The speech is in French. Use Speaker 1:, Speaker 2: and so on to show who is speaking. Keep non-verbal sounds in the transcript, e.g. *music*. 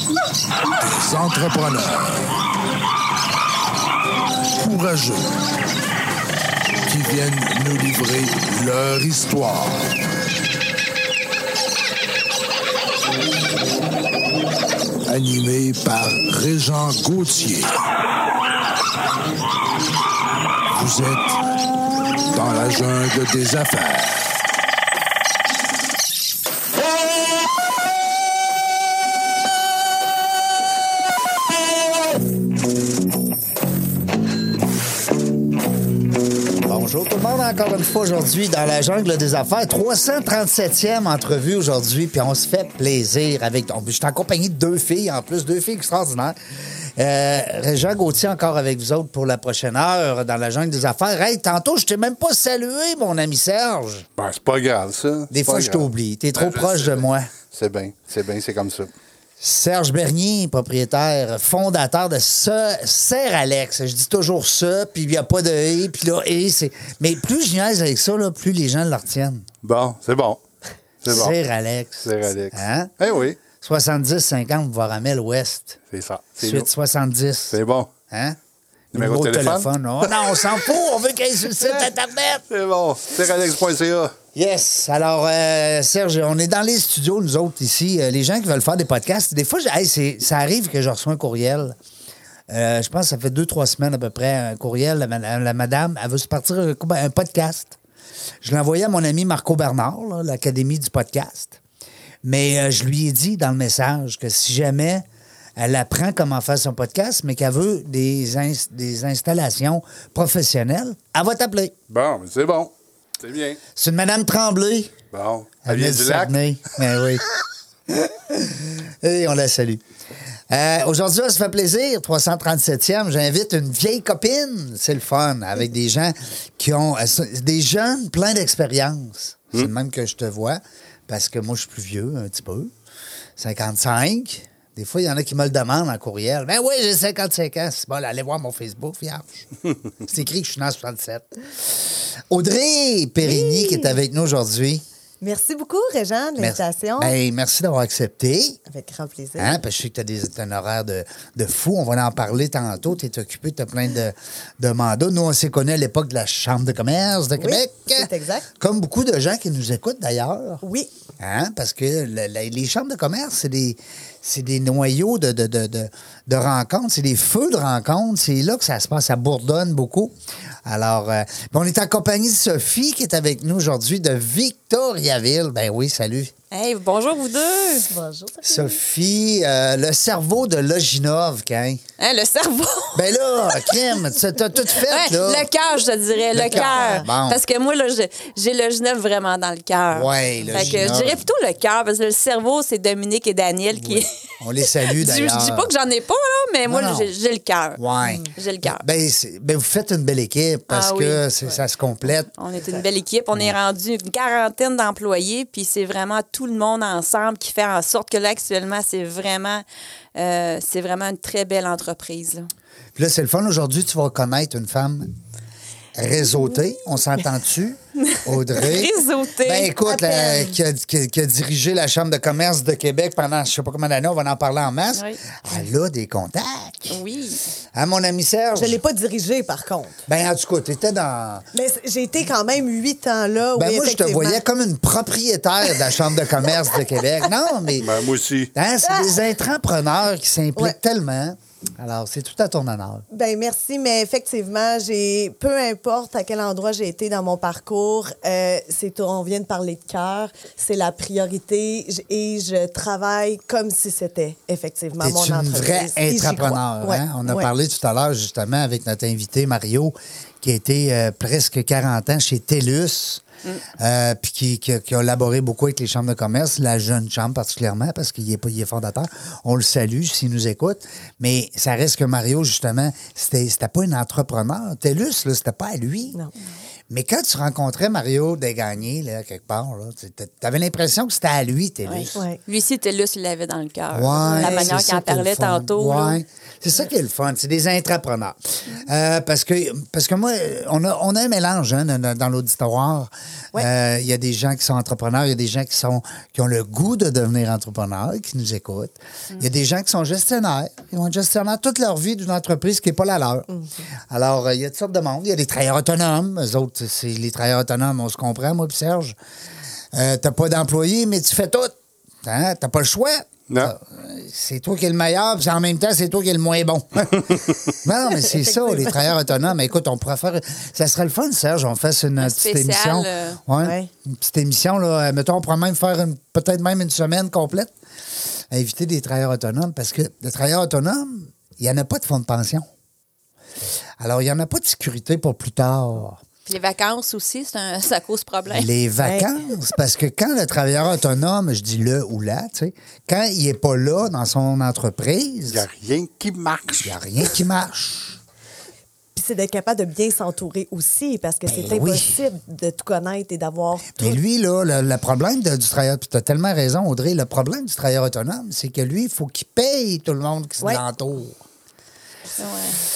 Speaker 1: des entrepreneurs courageux qui viennent nous livrer leur histoire. Animé par Régent Gauthier. Vous êtes dans la jungle des affaires.
Speaker 2: Bonjour tout le monde, encore une fois aujourd'hui dans la jungle des affaires. 337e entrevue aujourd'hui, puis on se fait plaisir avec. Donc, je suis en compagnie de deux filles, en plus, deux filles extraordinaires. Euh, Jean Gauthier encore avec vous autres pour la prochaine heure dans la jungle des affaires. Hey, tantôt, je t'ai même pas salué, mon ami Serge.
Speaker 3: Ben, c'est pas grave, ça.
Speaker 2: Des
Speaker 3: C'est
Speaker 2: fois,
Speaker 3: pas
Speaker 2: je
Speaker 3: grave.
Speaker 2: t'oublie. T'es trop
Speaker 3: Ben, je
Speaker 2: proche
Speaker 3: sais.
Speaker 2: de moi.
Speaker 3: C'est bien, c'est bien, c'est comme ça.
Speaker 2: Serge Bernier, propriétaire, fondateur de ce Serre Alex. Je dis toujours ça, puis il n'y a pas de et, puis là, et c'est. Mais plus je niaise avec ça, là, plus les gens le retiennent.
Speaker 3: Bon, c'est bon. C'est bon.
Speaker 2: Serre Alex.
Speaker 3: C'est Alex.
Speaker 2: Hein?
Speaker 3: Eh oui,
Speaker 2: 70-50, Varamel Ouest.
Speaker 3: c'est ça. C'est
Speaker 2: Suite
Speaker 3: nous.
Speaker 2: 70.
Speaker 3: C'est bon.
Speaker 2: Hein?
Speaker 3: Numéro de téléphone?
Speaker 2: Oh, non, on s'en fout, on veut qu'elle ait sur
Speaker 3: *laughs*
Speaker 2: le site Internet.
Speaker 3: C'est bon. C'est Alex.ca.
Speaker 2: Yes. Alors, euh, Serge, on est dans les studios, nous autres, ici. Euh, les gens qui veulent faire des podcasts, des fois, j'ai- hey, c'est- ça arrive que je reçois un courriel. Euh, je pense que ça fait deux, trois semaines à peu près, un courriel. La, madame- la madame, elle veut se partir un, co- ben, un podcast. Je l'ai envoyé à mon ami Marco Bernard, là, l'Académie du podcast. Mais euh, je lui ai dit dans le message que si jamais elle apprend comment faire son podcast, mais qu'elle veut des, ins- des installations professionnelles, elle va t'appeler.
Speaker 3: Bon, mais c'est bon. C'est bien.
Speaker 2: C'est une madame Tremblay.
Speaker 3: Bon.
Speaker 2: Elle vient du
Speaker 3: lac.
Speaker 2: Saguenay. Ben *laughs* oui. Et on la salue. Euh, Aujourd'hui, on se fait plaisir, 337e. J'invite une vieille copine, c'est le fun, avec des gens qui ont. euh, so- des jeunes pleins d'expérience. C'est le même que je te vois, parce que moi, je suis plus vieux, un petit peu. 55. Des fois, il y en a qui me le demandent en courriel. Ben oui, j'ai 55 ans. C'est bon, allez voir mon Facebook, *laughs* vierge. c'est écrit que je suis né en 67. Audrey Périgny, qui est avec nous aujourd'hui.
Speaker 4: Merci beaucoup, Réjean, de
Speaker 2: Merci.
Speaker 4: l'invitation.
Speaker 2: Ben, merci d'avoir accepté.
Speaker 4: Avec grand plaisir.
Speaker 2: Hein, parce que je sais que tu as un horaire de, de fou. On va en parler tantôt. Tu es occupé, tu as plein de, de mandats. Nous, on s'est connus à l'époque de la Chambre de commerce de Québec.
Speaker 4: c'est exact.
Speaker 2: Comme beaucoup de gens qui nous écoutent d'ailleurs.
Speaker 4: Oui,
Speaker 2: Hein, parce que la- la- les chambres de commerce, c'est des, c'est des noyaux de, de, de, de- de rencontres, c'est des feux de rencontres. C'est là que ça se passe. Ça bourdonne beaucoup. Alors, euh, on est en compagnie de Sophie qui est avec nous aujourd'hui de Victoriaville. Ben oui, salut.
Speaker 5: Hey, bonjour vous deux!
Speaker 4: bonjour.
Speaker 2: Sophie, euh, le cerveau de Loginov, quand?
Speaker 5: Hein, le cerveau!
Speaker 2: Ben là,
Speaker 5: *laughs*
Speaker 2: crème, tu- t'as tout
Speaker 5: Ouais,
Speaker 2: fait, *laughs* là.
Speaker 5: le cœur, je te dirais,
Speaker 2: Le
Speaker 5: le,
Speaker 2: cœur.
Speaker 5: cœur.
Speaker 2: Bon.
Speaker 5: Parce que moi, là, j'ai- j'ai le Genève vraiment dans le cœur.
Speaker 2: Ouais, le
Speaker 5: Fait que
Speaker 2: Genève.
Speaker 5: je dirais plutôt le cœur, parce que le cerveau, c'est Dominique et Daniel qui.
Speaker 2: On les salue,
Speaker 5: *laughs* Je-
Speaker 2: d'ailleurs.
Speaker 5: je dis pas que j'en ai pas, là, mais moi,
Speaker 2: non.
Speaker 5: j'ai j'ai le cœur. Mm,
Speaker 2: Ouais.
Speaker 5: J'ai le cœur.
Speaker 2: Ben, c'est- ben, vous faites une belle équipe parce
Speaker 5: Ah oui.
Speaker 2: que c'est- ça se complète.
Speaker 5: On est une belle équipe. On est rendu une quarantaine d'employés, puis c'est vraiment tout le monde ensemble qui fait en sorte que là, actuellement, c'est vraiment, euh, c'est vraiment une très belle entreprise. là.
Speaker 2: Puis là, c'est le fun. Aujourd'hui, tu vas connaître une femme réseautée. On
Speaker 5: *laughs*
Speaker 2: s'entend-tu, Audrey?
Speaker 5: Réseautée.
Speaker 2: Ben, écoute,
Speaker 4: À
Speaker 2: la-
Speaker 4: peine.
Speaker 2: qui, a, qui a- qui a dirigé la Chambre de commerce de Québec pendant je sais pas combien d'années, on va en parler en masse.
Speaker 5: Oui.
Speaker 2: Elle a des contacts.
Speaker 5: Oui.
Speaker 2: Hein, mon ami Serge?
Speaker 4: Je ne l'ai pas dirigé, par contre.
Speaker 2: Ben, en tout cas, t'étais dans...
Speaker 4: Mais c- j'ai été quand même huit ans là.
Speaker 2: Ben
Speaker 4: oui,
Speaker 2: moi, je te
Speaker 4: effectivement.
Speaker 2: voyais comme une propriétaire de la Chambre de commerce de
Speaker 4: *laughs*
Speaker 2: Québec. Non, mais
Speaker 3: Ben, moi aussi.
Speaker 2: hein, c'est des entrepreneurs qui s'impliquent
Speaker 4: Ouais.
Speaker 2: tellement. Alors, c'est tout à ton honneur.
Speaker 4: Ben merci, mais effectivement, j'ai peu importe à quel endroit j'ai été dans mon parcours, euh, c'est tout- on vient de parler de cœur, c'est la priorité j- et je travaille comme si c'était effectivement
Speaker 2: T'es
Speaker 4: mon
Speaker 2: une
Speaker 4: entreprise.
Speaker 2: vraie
Speaker 4: Et j'y crois.
Speaker 2: entrepreneur.
Speaker 4: Ouais,
Speaker 2: hein? On a
Speaker 4: ouais.
Speaker 2: parlé tout à l'heure, justement, avec notre invité Mario, qui a été euh, presque 40 ans chez TELUS,
Speaker 4: Mm.
Speaker 2: euh, puis qui, qui a- qui a collaboré beaucoup avec les chambres de commerce, la jeune chambre particulièrement, parce qu'il est, pas- il est fondateur. On le salue s'il nous écoute. Mais ça reste que Mario, justement, c'était c'était pas un entrepreneur. TELUS, là, c'était pas à lui.
Speaker 4: Non.
Speaker 2: Mais quand tu rencontrais Mario Desgagnés, là, quelque part, là, tu avais l'impression que c'était à lui, Télus.
Speaker 4: Ouais.
Speaker 5: Lui, si Télus l'avait dans le cœur.
Speaker 2: Ouais,
Speaker 5: euh, la
Speaker 2: c'est
Speaker 5: manière
Speaker 2: ça
Speaker 5: qu'il en
Speaker 2: qui est le
Speaker 5: parlait
Speaker 2: fun.
Speaker 5: tantôt. là.
Speaker 2: Ouais. C'est ça qui est le fun, c'est des intrapreneurs. Euh, parce, que, parce que moi, on a, on a un mélange hein, dans- dans, dans l'auditoire. Euh, Il y a des gens qui sont entrepreneurs, il y a des gens qui, sont, qui ont le goût de devenir entrepreneurs, qui nous écoutent.
Speaker 5: Mm.
Speaker 2: Il y a des gens qui sont gestionnaires, qui ont été gestionnaires toute leur vie d'une entreprise qui n'est pas la leur.
Speaker 5: Mm-hmm.
Speaker 2: Alors, euh, il y a toutes sortes de monde. Il y a des travailleurs autonomes. Eux autres, c'est les travailleurs autonomes, on se comprend, moi puis Serge. Euh, T'as pas d'employé, mais tu fais tout. Hein? T'as pas le choix
Speaker 3: Non.
Speaker 2: c'est toi qui es le meilleur, puis en même temps, c'est toi qui es le moins
Speaker 5: *laughs*
Speaker 2: bon. non, non, mais c'est ça, les travailleurs autonomes. Écoute, on pourrait faire. Ça serait le fun, Serge, on fasse une petite
Speaker 5: spécial,
Speaker 2: émission.
Speaker 5: euh,
Speaker 2: Ouais,
Speaker 4: ouais.
Speaker 2: Une petite émission, là. Euh, Mettons, on pourrait même faire une- peut-être même une semaine complète à éviter des travailleurs autonomes, parce que le travailleur autonome, il n'y en a pas de fonds de pension. Alors, il n'y en a pas de sécurité pour plus tard.
Speaker 5: Puis les vacances aussi, c'est un- *laughs* ça cause problème.
Speaker 2: Les vacances, parce que quand le travailleur autonome, je dis le ou la, tu sais, quand il n'est pas là dans son entreprise,
Speaker 3: Il n'y a rien qui marche.
Speaker 2: il n'y a rien qui marche.
Speaker 4: Puis c'est d'être capable de bien s'entourer aussi, parce que c'est
Speaker 2: Ben oui. Ben
Speaker 4: impossible de tout connaître et d'avoir tout.
Speaker 2: Mais lui, là, le, le problème de- du travailleur, tu as tellement raison, Audrey, le problème du travailleur autonome, c'est que lui, il faut qu'il paye tout le monde qui
Speaker 4: Ouais.
Speaker 2: l'entoure.
Speaker 5: Ouais.